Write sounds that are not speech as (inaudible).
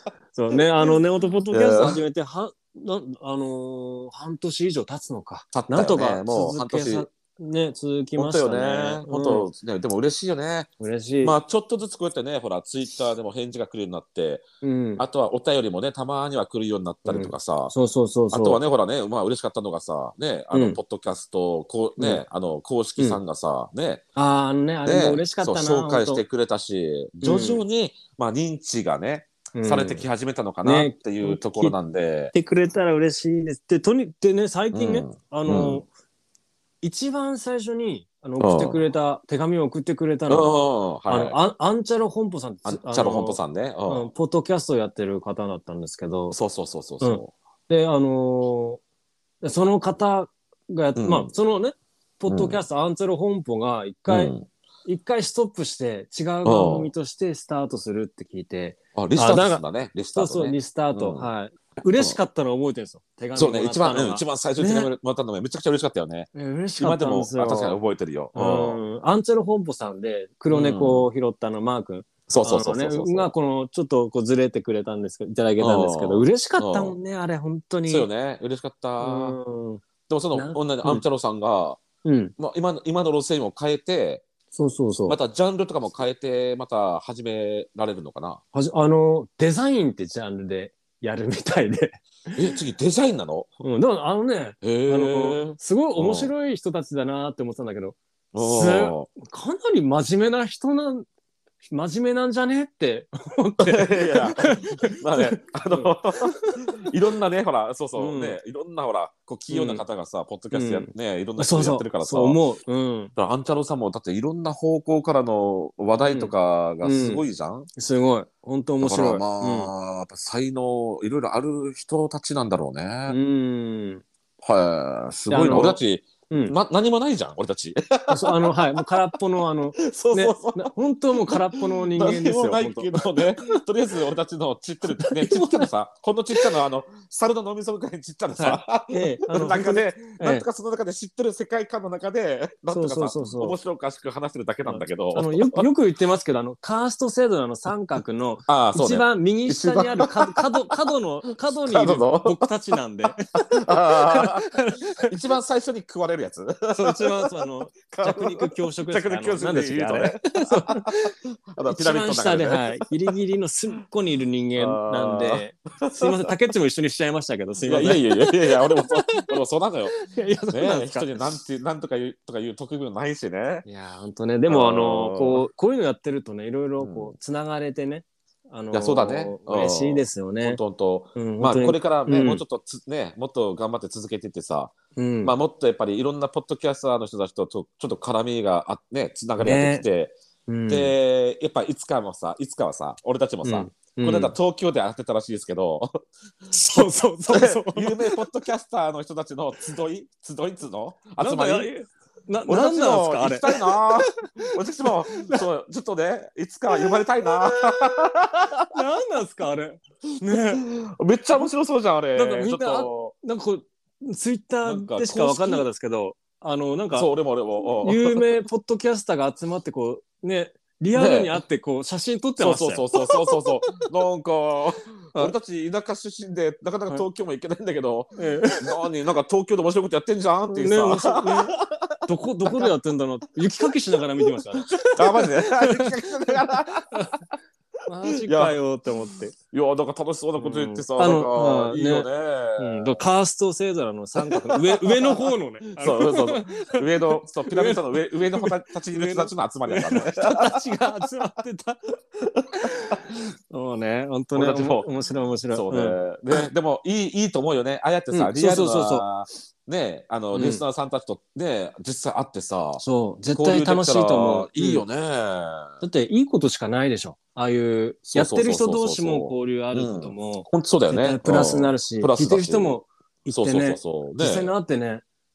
そう (laughs) ね、あのネオトポッドキャスト始めてはなあのー半年以上経つのか。経ったよねなんとかもう続けさ半ね続き本ま当しよたね。ね。うん本当、ねでも嬉しいよね。嬉しい。まあちょっとずつこうやってねほらツイッターでも返事が来るようになって、うん。あとはお便りもねたまには来るようになったりとかさ。そうそうそうそう。あとはね、ほらね、まあ嬉しかったのがさ、ね、あの、うんポッドキャスト、こう、ね、うんあの、公式さんがさ、ね、あーあのねあれねも嬉しかったな。そう紹介してくれたし徐々に、まあ、認知がね、本当されてうんき始めたのかなねっていうところなんで、ってくれたら嬉しいです。で、とにでね、最近ね、うんあの、う一番最初にあのああ送ってくれた、手紙を送ってくれたうんうんのが、あはいのあんアンチャロ本舗さんあんチャロ本舗さんんね、うんポッドキャストやってる方だったんですけど、そうそうそうそうそで、あのーその方がやっうんまあ、そのね、ポッドキャスト、アンチャロ本舗が一う、う回、ん一回ストップして、違う番組としてスタートするって聞いて、あリスタートすんだねリスタそうそートう、ねリスタート、うんはい。嬉しかったのを覚えてるんですよ。手紙そうね一番、もらったのがうん一番最初に手紙もらったのがめちゃくちゃ嬉しかったよねえ嬉しか今っでたんもであすよ。確かに覚えてるよ、うんうん、アンチェロ本舗さんで黒猫を拾ったあのマー君、そうそうそうあそうそのう、ね、がこのちょっとこうずれてくれたんですけどいただけたんですけうどん嬉しかったもんねあれ本当にそうよね嬉しかった、うん、でもそなの女のアンチャロさんが、うん、まあ、今の今の路線を変えてそうそうそう、またジャンルとかも変えてまた始められるのかなはじあのデザインってジャンルでやるみたいで、え次デザインなのうん、だからあのねへえあのすごい面白い人たちだなって思ってたんだけどかなり真面目な人なん真面目なんじゃねって思っいて。やいや、ま (laughs) あね、あの、 (laughs) いろんなね、ほら、そうそう、うんね、いろんなほら、こう、器用な方がさ、ポッドキャストやってね、いろんなそ人うやそってるからう、さ、そう思う。うん。だからアンチャロさんも、だっていろんな方向からの話題とかがすごいじゃん、すごい。本当面白い。だからまあ、やっぱ才能、いろいろある人たちなんだろうね。うん。うん。はい、すごいいやあな。の俺たち、うん、な、何もないじゃん、俺たち。そうあの、はい、もう空っぽの、あの、 (laughs) そね、な本当もう空っぽの人間ですよ。何もないけどね、 (laughs) とりあえず俺たちのちっちゃな、ね、ちっちゃなさ、ほんのちっちゃな、あの、猿の脳みそぐらいにちっちゃなさ、本当ええ、 (laughs) あのの、中で、ええなんとかその中で知ってる世界観の中で、なんとかそうさそうそう、そう面白おかしく話してるだけなんだけどあ、のよくよく言ってますけど、あの、カースト制度のあの三角の、ああ、そう一ね。番右下にある角角角の角にい角るの僕たちなん (laughs) で、ああ (laughs) 一番最初に食われるやつ。そう一番そうあの弱肉強食です弱から肉強あの何食ででし言うたっとけあねれ。あのピ一ラミッ番ドの下中で、でね。はい、ギリギリのすっこにいる人間なんで、すいません、竹内も一緒にしちゃいましたけど、すいいまやせん。いやいやいやいやいや、俺もそう、俺もそうなのよ。 (laughs) いやいや、そうなんね、ですか人。になんて、なんとか言う、とか言う特技もないしね。いや、本当ね、でも、ああーの、こう、こういうのやってるとね、いろいろこう、つながれてね。あのいやそうだねうん嬉しいですよね。本当うん、まあ、こ本れからね、うんもうちょっとつ、ね、もっと頑張って続けていってさ、当に、うん、まあ、もっとやっぱりいろんなポッドキャスターの人たちととちょっと絡みがあね、つながりができて、うん、で、やっぱいつかもさ、いつかはさ、俺たちもさ、うんこの間東京で会ってたらしいですけど、そうそうそう (laughs) そう。 (laughs) 有名ポッドキャスターの人たちの集い、集いつの集まなんかり。えな、俺なたんなんちでもすか、あ行れき。たいな。私も、そう、ちょっとね、いつか呼ばれたいな。なんなんですか、あれ。 (laughs) ねめっちゃ面白そうじゃん、あれ。なんかみんなちょなんかこう、ツイッターでしかわかんなかったですけど、あの、なんっと。かそ、う、俺も俺も。うん有名ポッドキャスターが集まって、こう、ね、リアルに会って、こう、写真撮ってそうましたそよう。そうそうそうそうそう。なんか、はい俺たち田舎出身で、なかなか東京も行けないんだけど、え何、なんか東京で面白いことやってんじゃんっていえうねさ。面白いねどこ、どこでやってんだろうって雪かきしながら見てましたね。あ、マジ (laughs) で。いマジかよって思って。や、なんか楽しそうなこと言ってさ、うんなあんのか、いいよね。うん、だからカースト星座の三角の上、上の方のね。あそのうそうそうそう上のそうピラミッドの上上の子たちにいる人たちの集まりやからね。人たちが集まって (laughs) た。そうね、本当ね、俺たちもおも面白い面白い。そううんね。ねでもいいいいと思うよね。ああやってさ、うんリアルそうそうそうなねあの、うんリスナーさんたちとね実際会ってさ、そう、絶交流対できたら楽しいと思う。いいよね。ね。だって、いいことしかないでしょ。ああいう、そやっうそうそうそうてる人同士も交流あることも、本当そうだよ絶ね対。プラスになる。るし、プラ聞スだしいてる人もいてそうそうそうね、そう。実際にね。会ってね。